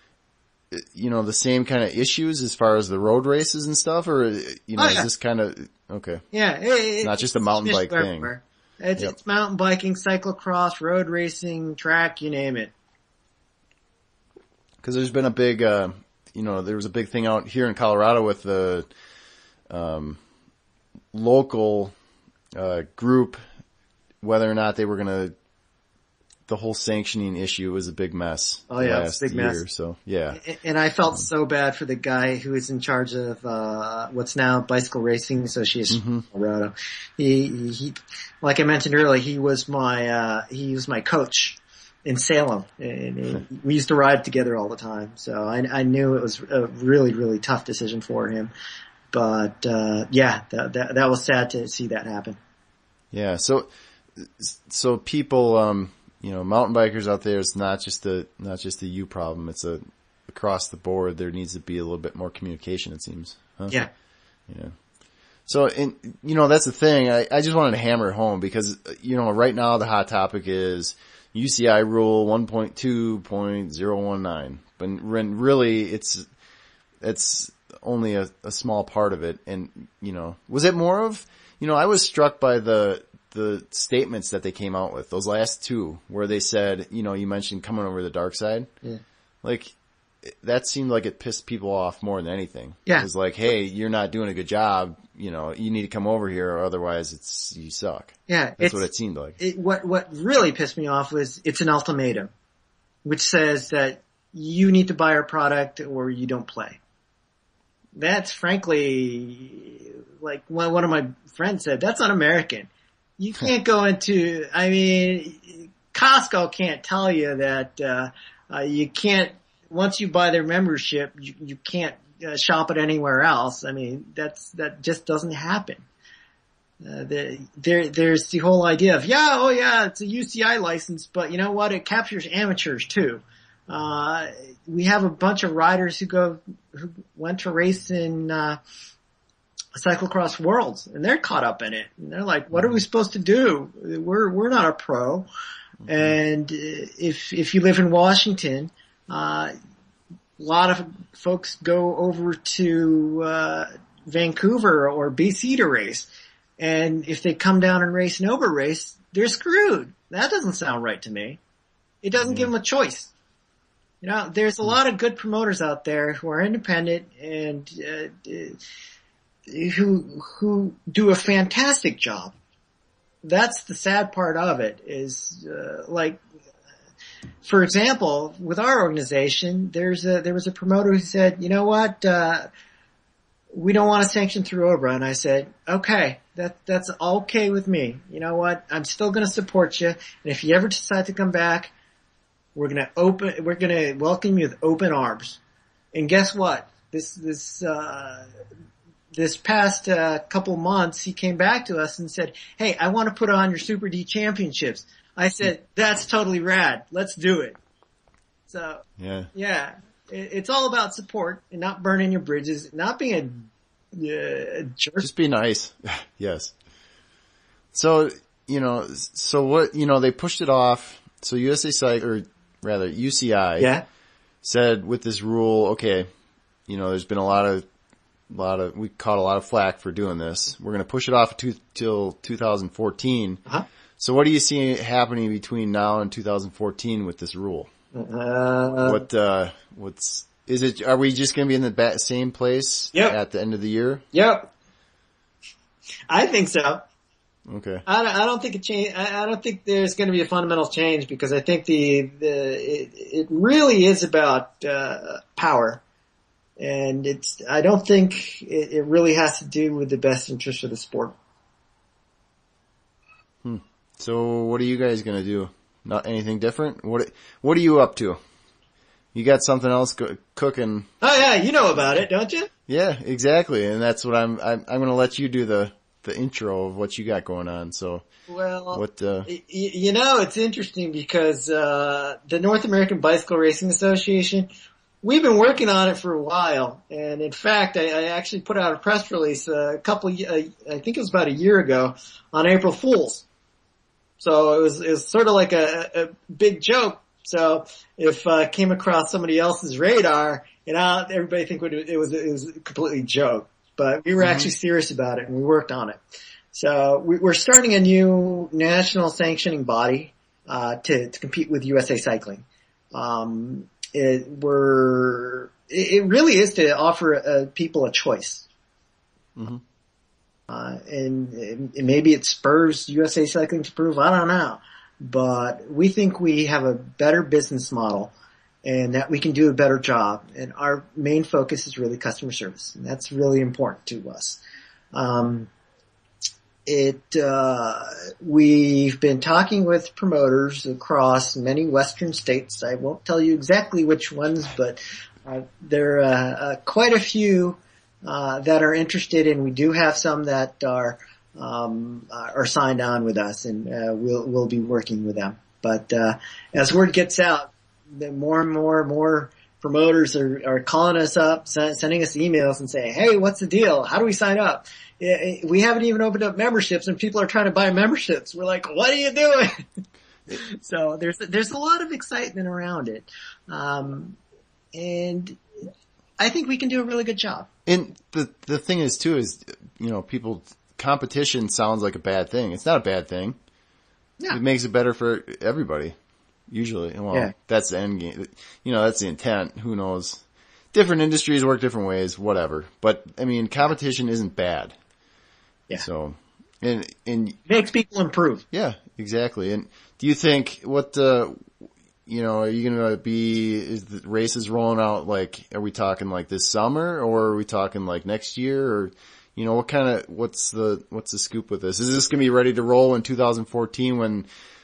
you know, the same kind of issues as far as the road races and stuff, or you know, Oh, is this kind of okay? Yeah, it, Not just a mountain bike finished thing. It's, Yep. it's mountain biking, cyclocross, road racing, track, you name it. Because there's been a big, uh, you know, there was a big thing out here in Colorado with the um, local uh, group, whether or not they were going to. The whole sanctioning issue was a big mess. Oh, yeah, last it's a big year, mess. So yeah, And I felt so bad for the guy who is in charge of uh, what's now Bicycle Racing Association Mm-hmm. Colorado. He, he, like I mentioned earlier, he was my uh, he was my coach in Salem, and he, we used to ride together all the time. So I, I knew it was a really really tough decision for him. But uh, yeah, that, that that was sad to see that happen. Yeah. So, so people, um, you know, mountain bikers out there, it's not just a, not just a you problem. It's a, across the board, there needs to be a little bit more communication, it seems. Huh? Yeah. Yeah. So, and, you know, that's the thing. I, I just wanted to hammer it home because, you know, right now the hot topic is UCI rule 1.2.019. But when really it's, it's only a, a small part of it. And, you know, was it more of, you know, I was struck by the, the statements that they came out with, those last two, where they said, you know, you mentioned coming over the dark side. Yeah. Like, that seemed like it pissed people off more than anything. Yeah. It was like, hey, you're not doing a good job. You know, you need to come over here or otherwise it's, you suck. Yeah, That's it's, what it seemed like. it, what what really pissed me off was it's an ultimatum, which says that you need to buy our product or you don't play. That's frankly, like one one of my friends said, that's un-American. You can't go into, I mean, Costco can't tell you that, uh, uh, you can't, once you buy their membership, you, you can't uh, shop it anywhere else. I mean, that's, that just doesn't happen. Uh, the, there, there's the whole idea of, yeah, oh yeah, it's a UCI license, but you know what? It captures amateurs too. Uh, we have a bunch of riders who go, who went to race in, uh, cyclocross worlds and they're caught up in it. And they're like, what are we supposed to do? We're, we're not a pro. And uh, if, if you live in Washington, uh, a lot of folks go over to, uh, Vancouver or BC to race. And if they come down and race an Obra race, they're screwed. That doesn't sound right to me. It doesn't give them a choice. You know, there's a lot of good promoters out there who are independent and uh, uh, who who do a fantastic job. That's the sad part of it. Is uh, like, for example, with our organization, there's a there was a promoter who said, you know what, uh, we don't want to sanction through OBRA, and I said, okay, that that's okay with me. You know what, I'm still going to support you, and if you ever decide to come back, we're gonna open, we're gonna welcome you with open arms. And guess what? This, this, uh, this past, uh, couple months, he came back to us and said, hey, I want to put on your Super D championships. I said, that's totally rad. Let's do it. So, Yeah. yeah, it, it's all about support and not burning your bridges, not being a, uh, jerk. Just be nice. yes. So, you know, so what, you know, they pushed it off. So USA Cycle, or rather UCI Yeah. said with this rule, okay, you know, there's been a lot of, lot of, we caught a lot of flack for doing this. We're going to push it off to, till 2014. Uh-huh. So what do you see happening between now and 2014 with this rule? Uh, What, uh, what's, Is it? Are we just going to be in the ba- same place Yep. at the end of the year? Yep. I think so. Okay. I don't, I don't think it change. I, I don't think there's going to be a fundamental change because I think the the it, it really is about uh, power, and it's. I don't think it, it really has to do with the best interest of the sport. So what are you guys going to do? Not anything different? What What are you up to? You got something else go- cooking? Oh yeah, you know about it, don't you? Yeah, exactly. And that's what I'm. I'm, I'm going to let you do the the intro of what you got going on. So Well, what? Uh, y- you know, it's interesting because uh, the North American Bicycle Racing Association, we've been working on it for a while, and in fact, I, I actually put out a press release a couple, uh, I think it was about a year ago, on April Fools. So it was, it was sort of like a, a big joke. So if uh, came across somebody else's radar, you know, everybody think it was it was a completely joke. But we were actually serious about it, and we worked on it. So we, we're starting a new national sanctioning body uh, to, to compete with USA Cycling. Um, it, we're it, really is to offer uh, people a choice. Mhm. Uh, and, and maybe it spurs USA Cycling to prove. I don't know, but we think we have a better business model and that we can do a better job. And our main focus is really customer service, and that's really important to us. Um, it uh, we've been talking with promoters across many western states. I won't tell you exactly which ones, but uh, there are uh, uh, quite a few uh, that are interested, and we do have some that are um, are signed on with us, and we'll we'll be working with them. But as word gets out, more and more and more promoters are, are calling us up, sen- sending us emails and saying, "Hey, what's the deal? How do we sign up?" Eh, We haven't even opened up memberships, and people are trying to buy memberships. We're like, "What are you doing?" so there's there's a lot of excitement around it, um, and I think we can do a really good job. and the the thing is too is you know people competition sounds like a bad thing. It's not a bad thing. Yeah. It makes it better for everybody. Usually, well, Yeah. that's the end game. You know, that's the intent. Who knows? Different industries work different ways, whatever. But I mean, competition isn't bad. Yeah. So, and and Makes people improve. yeah, exactly. And do you think what uh you know, are you gonna be is the races rolling out like are we talking like this summer or are we talking like next year or you know, what kind of what's the what's the scoop with this? Is this gonna be ready to roll in 2014 when